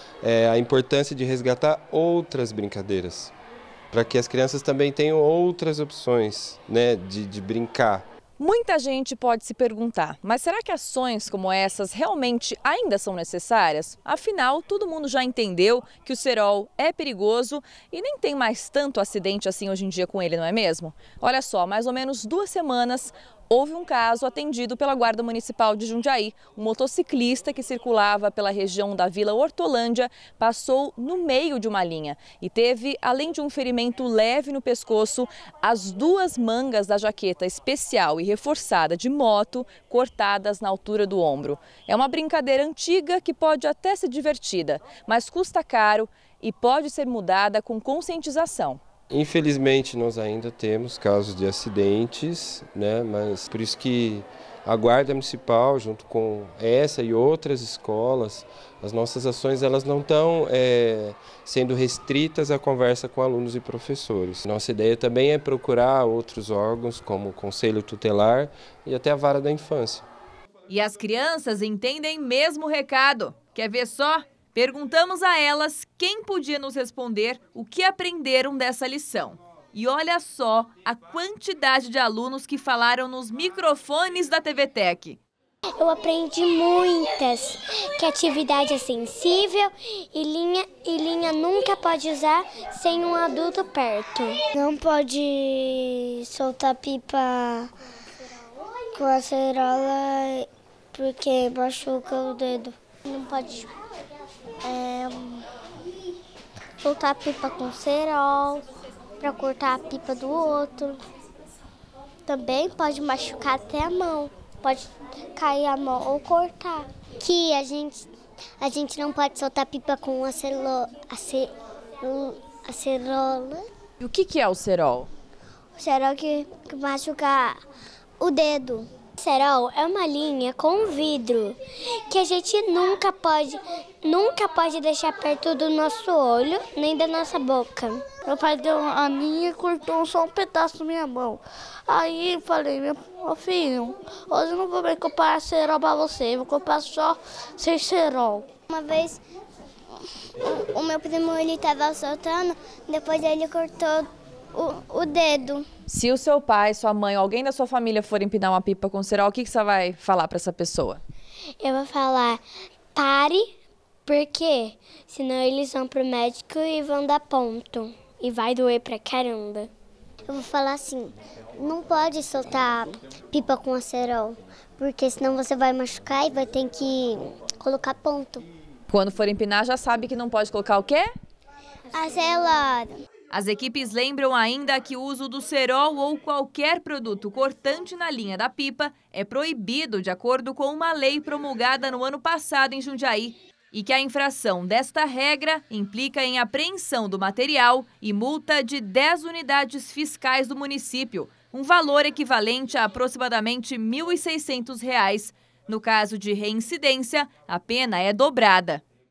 é a importância de resgatar outras brincadeiras, para que as crianças também tenham outras opções né, de, de brincar. Muita gente pode se perguntar, mas será que ações como essas realmente ainda são necessárias? Afinal, todo mundo já entendeu que o cerol é perigoso e nem tem mais tanto acidente assim hoje em dia com ele, não é mesmo? Olha só, mais ou menos duas semanas, houve um caso atendido pela Guarda Municipal de Jundiaí. Um motociclista que circulava pela região da Vila Hortolândia passou no meio de uma linha e teve, além de um ferimento leve no pescoço, as duas mangas da jaqueta especial e reforçada de moto cortadas na altura do ombro. É uma brincadeira antiga que pode até ser divertida, mas custa caro e pode ser mudada com conscientização. Infelizmente, nós ainda temos casos de acidentes, né? mas por isso que a Guarda Municipal, junto com essa e outras escolas, as nossas ações elas não estão é, sendo restritas à conversa com alunos e professores. Nossa ideia também é procurar outros órgãos, como o Conselho Tutelar e até a Vara da Infância. E as crianças entendem mesmo o recado. Quer ver só? Perguntamos a elas quem podia nos responder o que aprenderam dessa lição. E olha só a quantidade de alunos que falaram nos microfones da TV Tech. Eu aprendi muitas, que atividade é sensível e linha, e linha nunca pode usar sem um adulto perto. Não pode soltar pipa com a cerola porque machuca o dedo. Não pode é, soltar pipa com cerol para cortar a pipa do outro. Também pode machucar até a mão, pode cair a mão ou cortar. Que a gente, a gente não pode soltar pipa com a, celo, a, ce, a cerola. E o que, que é o cerol? O cerol que, que machuca o dedo. Cerol é uma linha com vidro que a gente nunca pode, nunca pode deixar perto do nosso olho nem da nossa boca. Meu pai deu a linha e cortou só um pedaço da minha mão. Aí eu falei, meu filho, hoje eu não vou comprar cerol para você, vou comprar só sem cerol. Uma vez o, o meu primo ele estava soltando, depois ele cortou o, o dedo. Se o seu pai, sua mãe ou alguém da sua família for empinar uma pipa com cerol, o que, que você vai falar para essa pessoa? Eu vou falar, pare, porque senão eles vão pro médico e vão dar ponto. E vai doer pra caramba. Eu vou falar assim, não pode soltar pipa com acerol, porque senão você vai machucar e vai ter que colocar ponto. Quando for empinar, já sabe que não pode colocar o quê? Acelera. As equipes lembram ainda que o uso do cerol ou qualquer produto cortante na linha da pipa é proibido de acordo com uma lei promulgada no ano passado em Jundiaí e que a infração desta regra implica em apreensão do material e multa de 10 unidades fiscais do município, um valor equivalente a aproximadamente R$ 1.600. No caso de reincidência, a pena é dobrada.